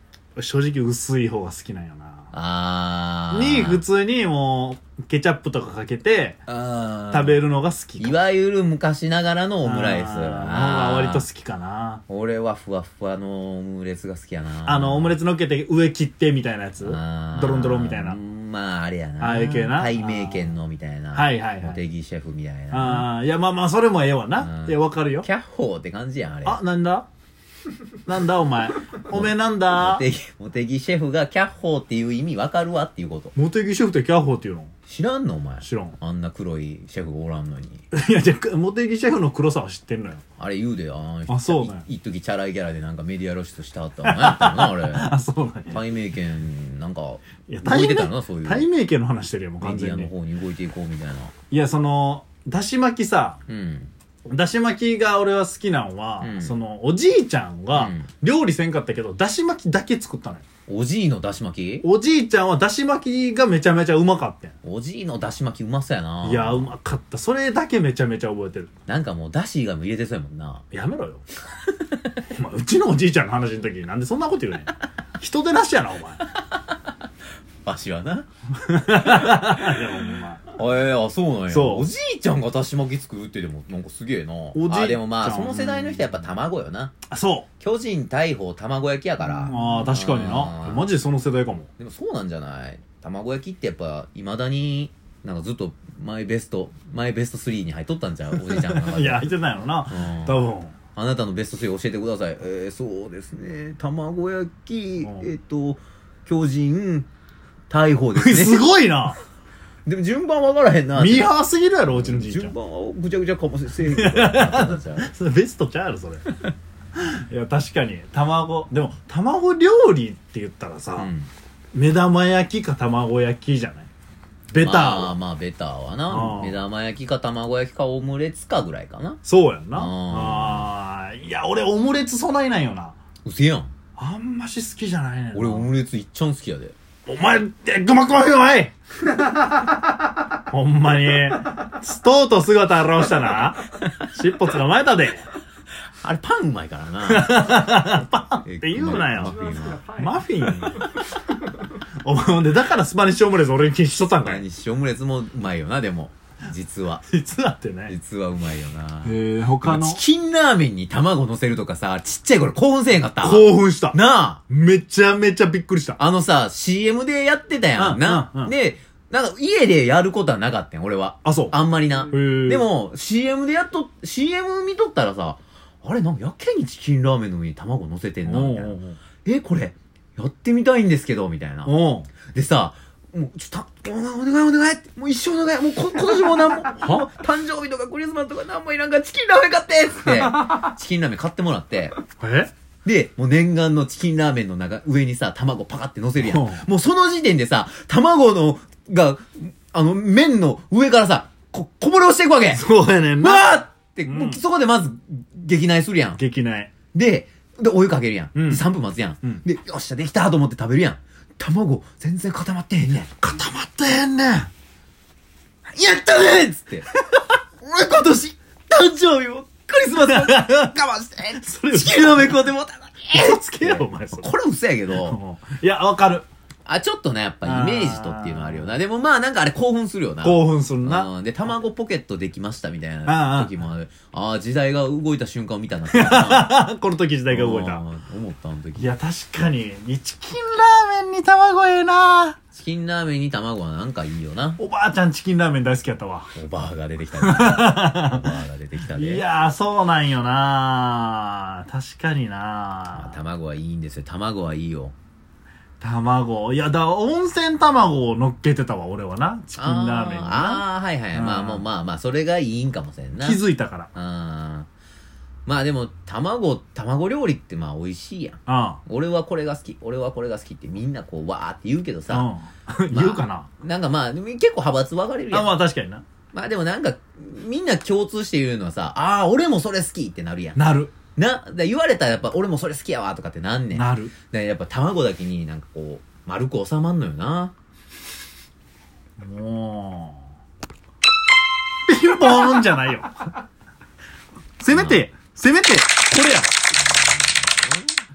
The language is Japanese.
正直薄い方が好きなんよな。あー。に、普通にもう、ケチャップとかかけて、食食べるのが好きかいわゆる昔ながらのオムライス。あーの方あがー割と好きかな。俺はふわふわのオムレツが好きやな。あの、オムレツ乗っけて上切ってみたいなやつ。ドあーロンドロンみたいなう。んまあ、あれやな。ああいう系な対名犬のみたいな。はいはいはい茂木シェフみたいな。ああ、いや、まあまあ、それもええわなう。んいや、わかるよキ。ャッホーって感じやん、あれ。あ、なんだなんだお前。おめえなんだ茂木、茂木シェフがキャッホーっていう意味わかるわっていうこと。モテギシェフってキャッホーっていうの知らんのお前。知らん。あんな黒いシェフがおらん のに。いや、じゃあ、モテギシェフの黒さは知ってんのよ。あれ言うで、あの人あそうなんやい一時チャラいギャラでなんかメディア露出したったな。何やったのな、あれ。あ、そう なんや。対名犬、なんか、いや、動いてたのな、そういう。対名系の話してるよ、もうメ完ディ全アのに。方に動いていこうみたいな。いや、その、だし巻きさ、うん。だし巻きが俺は好きなのは、うんその、おじいちゃんうがん料理せんかったけど、だし巻きだけ作ったのよ。おじいのだし巻きおじいちゃんはだし巻きがめちゃめちゃうまかったんおじいのだし巻きうまそうやな。いや、うまかった。それだけめちゃめちゃ覚えてる。なんかもうだしがもう入れてそうやもんな。やめろよ。 お前、うちのおじいちゃんの話の時になんでそんなこと言うねん。人でなしやな、お前。わしはな。いやお前えー、あ、そうなんや。そうおじいちゃんがだし巻き作るってでも、なんかすげえな。じいちゃんあ、でもまあ、その世代の人はやっぱ卵よな。あそう。巨人大砲卵焼きやから。ああ、確かにな。うんマジでその世代かも。でもそうなんじゃない卵焼きってやっぱ、未だに、なんかずっと、マイベスト、マイベスト3に入っとったんじゃうおじいちゃんの中 で。いや、開いてないのな。うん多 分。あなたのベスト3教えてください。えー、そうですね。卵焼き、うんえっ、と、巨人、大砲で すすね。ごいな。でも順番わからへんな。ミーハーすぎるやろ、うちのじいちゃ順ん。番はぐちゃぐちゃかもしれんけど。なんかそれ ベストちゃうやろ、それ。 いや、確かに。卵。でも、卵料理って言ったらさ、うん目玉焼きか卵焼きじゃない ベターはまあまあ、ベターはうな。ん目玉焼きか卵焼きかオムレツかぐらいかな。そうやんな。あああー。いや、俺オムレツ備えないよな。うせやん。あんまし好きじゃないねんな俺オムレツいっちゃん好きやで。お前って、グマグマフィンお いほんまに、ストーと姿現したな。尻尾捕まえたで。あれパンうまいからな。 パンって言うなよはいマフィン。お前ほんで、だからスパニッシュオムレツ俺に禁止しとったんか毎い。日オムレツもうまいよな、でも。実は。実はってね。実はうまいよな。えー、他チキンラーメンに卵乗せるとかさ、ちっちゃい頃興奮せえへんかった。興奮した。なあ。めちゃめちゃびっくりした。あのさ、CM でやってたや。うんんなうんう。んで、なんか家でやることはなかったん、俺は。あ、そう。あんまりな。ーでも、CM でやっと、CM 見とったらさ、あれ、なんかやけにチキンラーメンの上に卵乗せてんな、みたいな。え、これ、やってみたいんですけど、みたいな。おうん。でさ、もう、ちょっと、お願いお願いお願いもう一生お願いもうこ今年もなん も、は誕生日とかクリスマスとかなんもいらんからチキンラーメン買ってっ つって、チキンラーメン買ってもらって、えで、もう念願のチキンラーメンの中、上にさ、卵パカって乗せるやん。うんもうその時点でさ、卵の、が、あの、麺の上からさ、こ、こぼれ落ちていくわけそうやねんうわな。ーって、もうそこでまず、撃内するやん。激ない。で、で、お湯かけるやん。うん3分待つやん,、うんで、よっしゃ、できたと思って食べるやん。卵、全然固まってへんね ん。や固まってへんねん。 ったねーっつって。 俺今年、誕生日も、クリス マスも、我慢して、れチキンラーメン食うてもうたのに嘘つけよお前それこれ嘘やけど、いや、わかる。あ、ちょっとね、やっぱイメージとっていうのあるよな。でもまあなんかあれ興奮するよな。興奮するな。うんで、卵ポケットできましたみたいあああなあ時もある。ああ、時代が動いた瞬間を見たなって 思った。この時時代が動いたう。ん思ったあの時。いや、確かに、チキンラーメンに卵入ええなチキンラーメンに卵はなんかいいよな。おばあちゃんチキンラーメン大好きやったわ。おばあが出てきた ね。おばあが出てきたいで。やー、そうなんよな確かになまあ卵はいいんですよ。卵はいいよ。卵。いや、だ、温泉卵を乗っけてたわ、俺はな。チキンラーメンにな。あーあー、はいはい。うんまあまあまあまあ、それがいいんかもしれんな。気づいたから。あーまあでも、卵、卵料理ってまあ美味しいやん。あ俺はこれが好き、俺はこれが好きってみんなこうわーって言うけどあ。さ、うん。 言うかな。なんかまあ、でも結構派閥分かれるやあ、ん。まあ確かにな。まあでもなんか、みんな共通して言うのはさ、ああ、俺もそれ好きってなるやん。なる。な、だ言われたらやっぱ俺もそれ好きやわとかってなんねん。だかなる。らやっぱ卵だけになんかこう、丸く収まんのよな。もう。ピンポーンじゃないよ。せめて、せめて、こ